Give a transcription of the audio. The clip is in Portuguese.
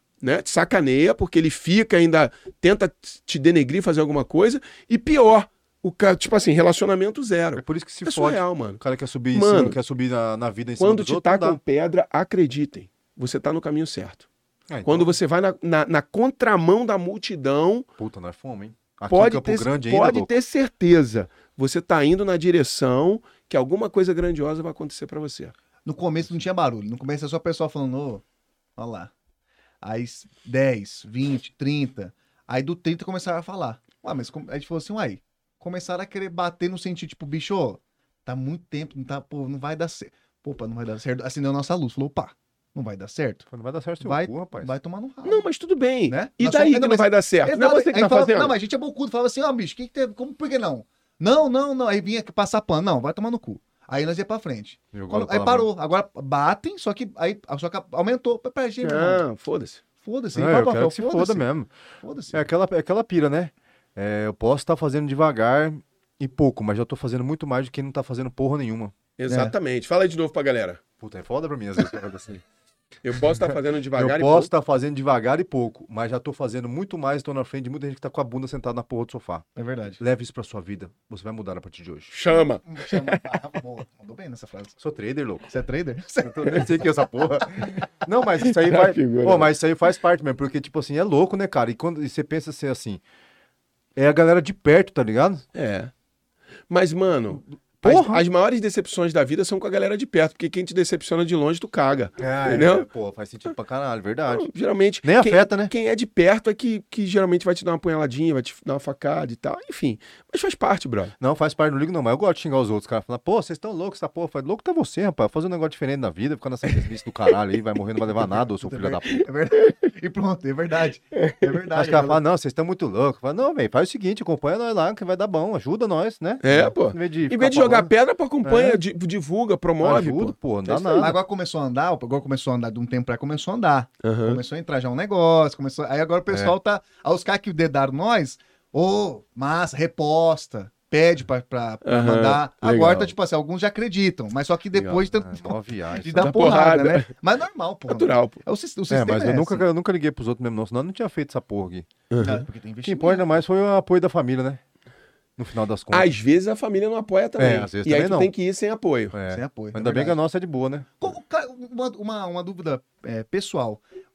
né? Te sacaneia, porque ele fica ainda, tenta t- te denegrir, fazer alguma coisa. E pior, o cara, tipo assim, relacionamento É zero. por isso que se É fode. surreal, mano. O cara quer subir em Mano, cima, quer subir na, na vida em cima Quando dos te outros, não dá. tacam pedra, acreditem, você tá no caminho certo. Ah, então, Quando você vai na- na- na contramão da multidão, Puta, nós fomos, hein? Aqui pode em Campo ter, Grande ainda, pode louco. ter certeza. Você tá indo na direção que alguma coisa grandiosa vai acontecer pra você. No começo não tinha barulho. No começo é só o pessoal falando, ô, olha lá. Aí 10, 20, 30. Aí do 30 começaram a falar. Ué, mas como- a gente falou assim, uai. Começaram a querer bater no sentido, tipo, bicho, ó, tá muito tempo, não tá, pô, não vai dar certo. Opa, não vai dar certo. Acendeu a nossa luz. Falou, opa, não vai dar certo. Não vai dar certo seu Vai- cu, rapaz. Vai tomar no rabo. Não, mas tudo bem. Né? E Nós daí somos- que não, não, mas- vai dar certo? Não é Exato. você que Aí tá fala- fazendo? Não, mas a gente é bocudo. Falava assim, ó, bicho, que que teve? Como, por que não? Não, não, não. Aí vinha aqui passar pano. Não, vai tomar no cu. Aí nós ia pra frente. Jogou Quando- lá pra aí lá, parou. Agora batem, só que aí só que aumentou. Pera, pera, É. gente, irmão. Não, foda-se. assim, Foda-se. mano. igual É, eu papel, quero que se foda foda-se, mesmo. Foda-se. É aquela, é aquela pira, né? É, eu posso estar fazendo devagar e pouco, mas já tô fazendo muito mais do que não tá fazendo porra nenhuma. É. Exatamente. Fala aí de novo pra galera. Puta, é foda pra mim às vezes. que eu falo assim. Eu posso estar fazendo devagar eu posso estar fazendo devagar e pouco, mas já tô fazendo muito mais, tô na frente de muita gente que tá com a bunda sentada na porra do sofá. É verdade. Leve isso pra sua vida, você vai mudar a partir de hoje. Chama. Chama- Ah, boa. Mandou bem nessa frase. Sou trader, louco. Você é trader? Eu tô- nem sei o que é essa porra. Não, mas isso aí vai. Figura. Pô, mas isso aí faz parte mesmo, porque, tipo assim, é louco, né, cara? E quando e você pensa assim, assim. É a galera de perto, tá ligado? É. Mas, mano, as, Porra! as maiores decepções da vida são com a galera de perto, porque quem te decepciona de longe, tu caga. Entendeu? é, pô, faz sentido pra caralho, verdade. Não, geralmente. Nem quem- afeta, né? Quem é de perto é que, que geralmente vai te dar uma punhaladinha, vai te dar uma facada e tal. Enfim. Mas faz parte, brother. Não, faz parte, não ligo não, mas eu gosto de xingar os outros, cara. Falar, pô, vocês estão loucos, essa porra. Falei, louco tá você, rapaz. Fazer um negócio diferente na vida, ficar nessa mesmice do caralho aí, vai morrer, não vai levar nada, ô seu filho da puta. É verdade. E pronto, é verdade. É verdade. Acho que ela fala, não, vocês estão muito loucos. Fala, não, velho, faz o seguinte, acompanha nós lá, que vai dar bom, ajuda nós, né? É, pô. Em vez de, Em ficar vez de jogar falando, pedra, pô, acompanha, É. di- divulga, promove. ajuda, pô, Pô. não É dá isso aí. Mas nada. agora começou a andar, agora começou a andar de um tempo pra cá, começou a andar. Aham. Começou a entrar já um negócio, começou. Aí agora o pessoal tá. Aí os caras que dedaram nós, ô, massa, reposta, pede pra, pra, pra Aham, mandar. Agora legal. tá tipo assim, alguns já acreditam, mas só que depois Legal. de- É, mó viagem, de isso dar dá porrada, porrada. né? Mas normal, pô. Natural, pô. É o, sis- o sistema. É, mas é eu nunca, assim. eu nunca liguei pros outros mesmo, não, senão eu não tinha feito essa porra aqui. Ah, Porque tem O que investimento. importa mais foi o apoio da família, né? No final das contas. Às vezes a família não apoia também. É, às vezes e aí também tu não. tem que ir sem apoio. É. Sem apoio. Mas ainda bem que a nossa é de boa, né? Como- cara, uma, uma, uma dúvida é, pessoal.